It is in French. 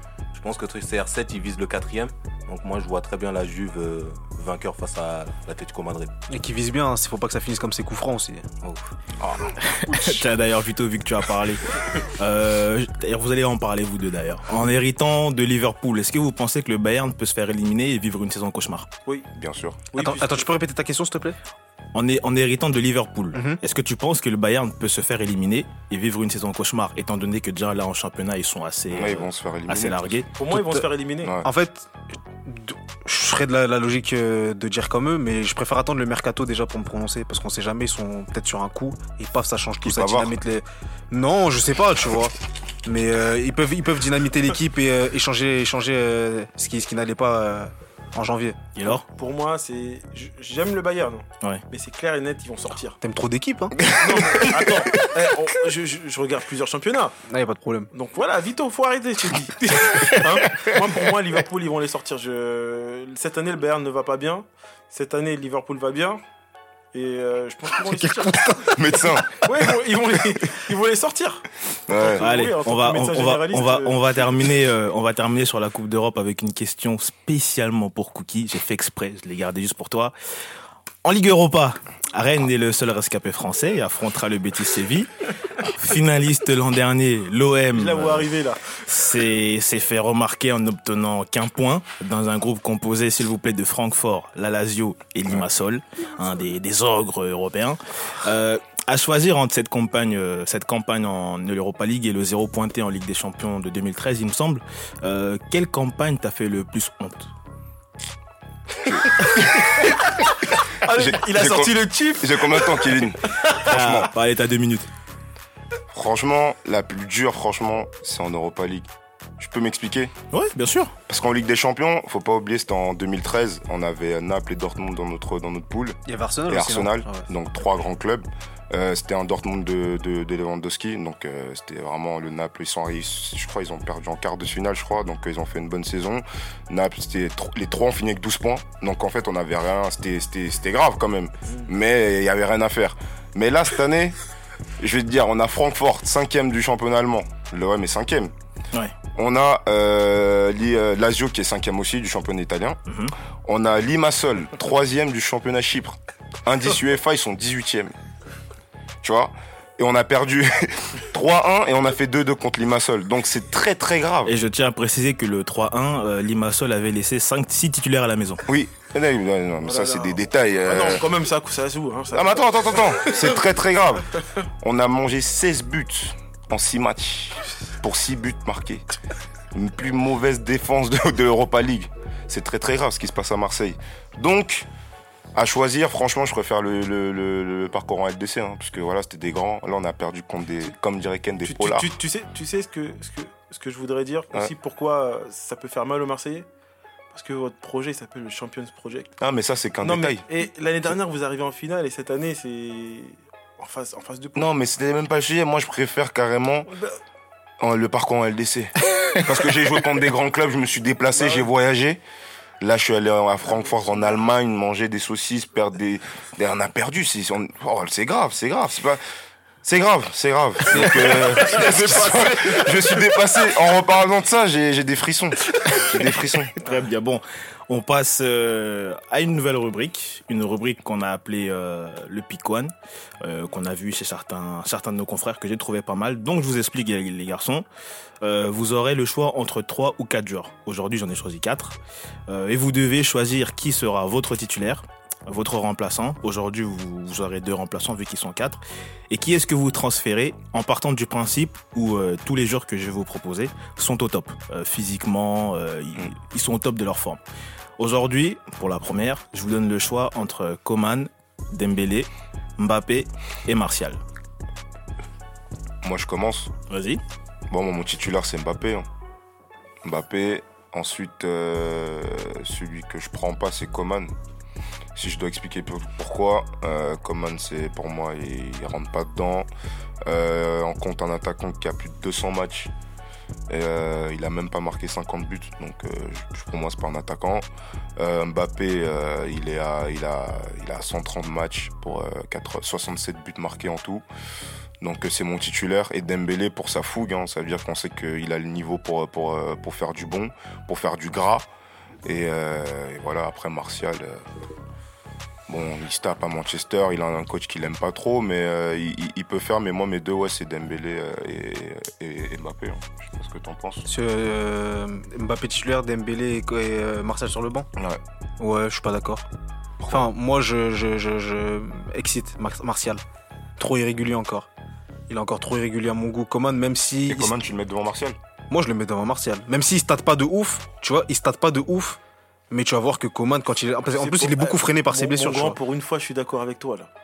Je pense que ce CR7 il vise le quatrième. Donc moi, je vois très bien la Juve euh, vainqueur face à l'Atlético Madrid. Et qui vise bien, il faut pas que ça finisse comme ses coups francs aussi. Oh. Tiens, d'ailleurs, Vito, vu que tu as parlé. Euh, d'ailleurs, vous allez en parler, vous deux, d'ailleurs. En héritant de Liverpool, est-ce que vous pensez que le Bayern peut se faire éliminer et vivre une saison cauchemar bien sûr. Oui, attends, puisque- attends, tu peux répéter ta question s'il te plaît en, é- en héritant de Liverpool, Mhm. est-ce que tu penses que le Bayern peut se faire éliminer et vivre une saison cauchemar, étant donné que déjà là en championnat ils sont assez, Là, ils euh, vont se faire éliminer. assez largués Pour moi, ils vont se faire éliminer. Ouais. En fait, d- je serais de la, la logique euh, de dire comme eux, mais je préfère attendre le mercato déjà pour me prononcer parce qu'on sait jamais, ils sont peut-être sur un coup et paf, ça change tout, ça Pavard. dynamite les. Non, je sais pas, tu vois. Mais euh, ils peuvent, ils peuvent dynamiter l'équipe et euh, échanger, échanger euh, ce qui, ce qui n'allait pas euh, en janvier. Et alors Pour moi, c'est. j- J'aime le Bayern. Ouais. Mais c'est clair et net, ils vont sortir. T'aimes trop d'équipes, hein non, mais attends. eh, on- je, je- je regarde plusieurs championnats. Là, y a pas de problème. Donc voilà, Vito, faut arrêter, je te dis. Hein moi, pour moi, Liverpool, ils vont les sortir. Je... Cette année, le Bayern ne va pas bien. Cette année, Liverpool va bien. Et euh, je pense qu'ils vont les sortir. Médecin. Ouais, ils vont, ils vont les, ils vont les sortir. Ouais. Ah, Allez, oui, en tant on va, que on, médecin on va, généraliste, on va, euh, on va terminer, euh, on va terminer sur la Coupe d'Europe avec une question spécialement pour Cookie. J'ai fait exprès, je l'ai gardé juste pour toi. En Ligue Europa, Rennes est le seul rescapé français et affrontera le Betis Séville. Finaliste l'an dernier, l'OM. Je la vois arriver, là. C'est s'est fait remarquer en n'obtenant qu'un point dans un groupe composé, s'il vous plaît, de Francfort, la Lazio et Limassol, un des, des ogres européens. Euh, à choisir entre cette campagne, euh, cette campagne en Europa League et le zéro pointé en Ligue des Champions de 2013, il me semble, euh, quelle campagne t'a fait le plus honte J'ai- j'ai com- le chief. J'ai combien de temps, Kevin Franchement. Ah, Allez, t'as deux minutes. Franchement, la plus dure, franchement, c'est en Europa League. Je peux m'expliquer Ouais, bien sûr. Parce qu'en Ligue des Champions, faut pas oublier, c'était en 2013, on avait Naples et Dortmund dans notre, dans notre poule, Il y avait Arsenal et aussi, non Arsenal, Ah ouais. donc trois grands clubs. Euh, c'était un Dortmund de, de, de Lewandowski, donc euh, c'était vraiment le Naples. Ils sont, ils- je crois, ils ont perdu en quart de finale, je crois, donc euh, ils ont fait une bonne saison. Naples, c'était tro- les trois ont fini avec 12 points, donc en fait, on n'avait rien, c'était- c'était c'était grave quand Mm. même, mais il y avait rien à faire. Mais là, cette année, je vais te dire, on a Francfort, cinquième du championnat allemand. L'OM est cinquième. Ouais. On a euh, Li- euh, Lazio qui est cinquième aussi du championnat italien. Mhm. On a Limassol, troisième du championnat Chypre. Oh. Indice UEFA, ils sont 18e. Tu vois Et on a perdu 3-1 et on a fait 2-2 contre Limassol. Donc c'est très très grave. Et je tiens à préciser que le 3-1, euh, Limassol avait laissé 5-6 titulaires à la maison. Oui. Mais non, non, non, mais Oh là ça c'est là. des détails. Ah euh. non, quand même, ça, ça joue. Hein, ça- Ah mais attends, attends, attends, c'est très très grave. On a mangé 16 buts en 6 matchs pour 6 buts marqués. Une plus mauvaise défense de, de l'Europa League. C'est très très grave ce qui se passe à Marseille. Donc, à choisir, franchement, je préfère le, le- le- le parcours en LDC, hein, parce que voilà, c'était des grands. Là, on a perdu contre des, comme dirait Ken, des Tu, tu- polars. tu- tu sais, tu sais ce, que, ce, que, ce que je voudrais dire Ouais. aussi pourquoi euh, ça peut faire mal aux Marseillais Parce que votre projet il s'appelle le Champions Project. Ah, mais ça, c'est qu'un Non, mais- détail. et l'année dernière, vous arrivez en finale et cette année, c'est en face, en face de poule. Non, mais c'était même pas chier. Moi, je préfère carrément Bah, En- Oh, le parcours en LDC. Parce que j'ai joué contre des grands clubs, je me suis déplacé, j'ai voyagé. Là, je suis allé à Francfort en Allemagne, manger des saucisses, perdre des. des- on a perdu. C'est on- oh, c'est grave, c'est grave. C'est pas. C'est grave, c'est grave. Donc, euh, je suis dépassé. En reparlant de ça, j'ai j'ai des frissons. J'ai des frissons. Très bien. Bon, on passe euh, à une nouvelle rubrique, une rubrique qu'on a appelée euh, le Pick One, euh, qu'on a vu chez certains, certains de nos confrères que j'ai trouvé pas mal. Donc je vous explique les les garçons. Euh, vous aurez le choix entre trois ou quatre joueurs. Aujourd'hui j'en ai choisi quatre. Euh, et vous devez choisir qui sera votre titulaire, votre remplaçant. Aujourd'hui vous, vous aurez deux remplaçants vu qu'ils sont quatre. Et qui est-ce que vous transférez en partant du principe où euh, tous les joueurs que je vais vous proposer sont au top. Euh, physiquement, euh, ils, Mm. ils sont au top de leur forme. Aujourd'hui, pour la première, je vous donne le choix entre Coman, Dembélé, Mbappé et Martial. Moi, je commence. Vas-y. Bon, moi, mon titulaire, c'est Mbappé. hein. Mbappé, Ensuite, euh, celui que je prends pas, c'est Coman. Si je dois expliquer peu- pourquoi, euh, Coman, c'est pour moi, il, il rentre pas dedans. Euh, on compte un attaquant qui a plus de 200 matchs. Et, euh, il a même pas marqué 50 buts, donc euh, je- pour moi c'est pas un attaquant. Euh, Mbappé, euh, il, est à, il, a, il a 130 matchs pour euh, quatre- 67 buts marqués en tout. Donc euh, c'est mon titulaire et Dembélé pour sa fougue, hein, ça veut dire qu'on sait qu'il a le niveau pour, euh, pour, euh, pour faire du bon, pour faire du gras. Et, euh, et voilà, après Martial, euh, bon, il se tape à Manchester, il a un coach qu'il aime pas trop, mais euh, il, il- il peut faire. Mais moi, mes deux, ouais, c'est Dembélé euh, et, et, et Mbappé. hein. Je sais pas ce que t'en penses. Sur, euh, Mbappé titulaire, Dembélé et, et, euh, Martial sur le banc Ouais. Ouais, je suis pas d'accord. Enfin, moi, je, je, je, je- excite Mar- Martial. Trop irrégulier encore. Il est encore trop irrégulier à mon goût. Coman, même si. Et Coman, tu le mets devant Martial Moi, je le mets devant Martial. Même s'il state pas de ouf, tu vois, il state pas de ouf. Mais tu vas voir que Coman, quand il est. En plus, en C'est plus, pour- il est beaucoup freiné par Mon- ses mon blessures. tu grand, vois. pour une fois, je suis d'accord avec toi là.